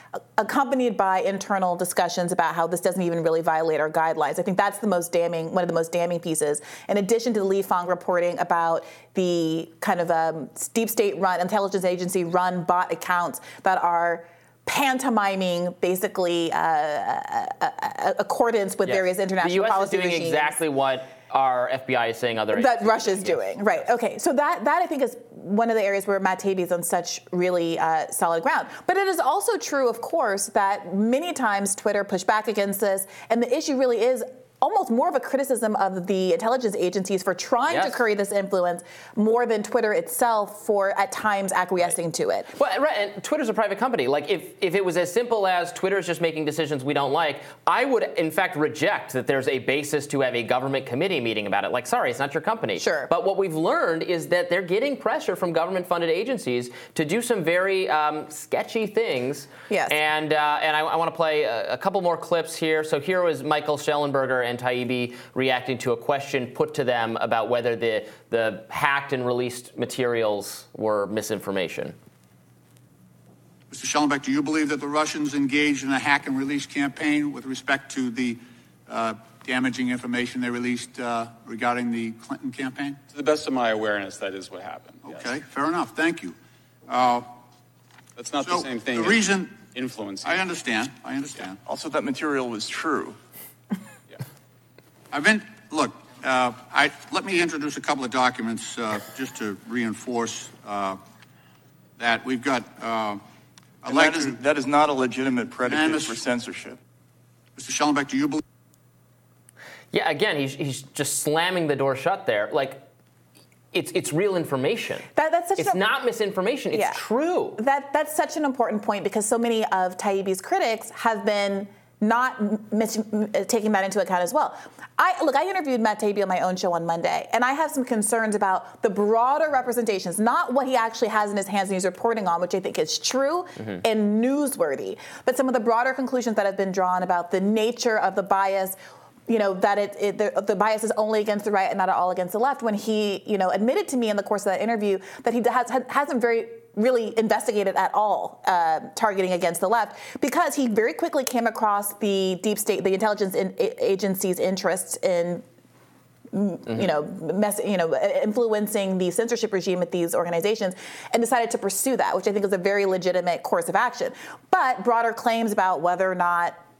accompanied by internal discussions about how this doesn't even really violate our guidelines. I think that's the most damning, one of the most damning pieces. In addition to the Lee Fang reporting about the kind of um, deep state run, intelligence agency run bot accounts that are pantomiming basically uh, uh, uh, accordance with Yes. various international the U.S. is doing regimes exactly what our FBI is saying other that Russia's do. doing. Right. Okay. So that that I think is one of the areas where Matt Taibbi is on such really uh, solid ground. But it is also true, of course, that many times Twitter pushed back against this, and the issue really is. Almost more of a criticism of the intelligence agencies for trying to curry this influence more than Twitter itself for at times acquiescing to it. Well, right, and Twitter's a private company. Like, if, if it was as simple as Twitter's just making decisions we don't like, I would, in fact, reject that there's a basis to have a government committee meeting about it. Like, sorry, it's not your company. Sure. But what we've learned is that they're getting pressure from government funded agencies to do some very um, sketchy things. Yes. And, uh, and I, I want to play a, a couple more clips here. So here was Michael Shellenberger and Taibbi reacting to a question put to them about whether the, the hacked and released materials were misinformation. Mr. Schellenbeck, do you believe that the Russians engaged in a hack and release campaign with respect to the uh, damaging information they released uh, regarding the Clinton campaign? To the best of my awareness, that is what happened. yes. Okay, fair enough. Thank you. Uh, That's not so the same thing. The reason influencing. I understand, I understand. Also, that material was true. I've been look. uh, I, let me introduce a couple of documents uh, just to reinforce uh, that we've got. Uh, I'd And like that, is, that is not a legitimate predicate Unanimous. for censorship. Mr. Schellenbeck, do you believe? Yeah, again, he's, he's just slamming the door shut there. Like, it's, it's real information. That- that's such it's an- not misinformation. It's Yeah. true. That that's such an important point because so many of Taibbi's critics have been not mis- taking that into account as well. I look, I interviewed Matt Taibbi on my own show on Monday, and I have some concerns about the broader representations, not what he actually has in his hands and he's reporting on, which I think is true mm-hmm. and newsworthy, but some of the broader conclusions that have been drawn about the nature of the bias you know that it, it the, the bias is only against the right and not at all against the left when he you know admitted to me in the course of that interview that he has hasn't very really investigated at all uh, targeting against the left because he very quickly came across the deep state the intelligence in, agency's interests in mm, you mm-hmm. know, mess, you know, uh, influencing the censorship regime at these organizations, and decided to pursue that, which I think is a very legitimate course of action. But broader claims about whether or not,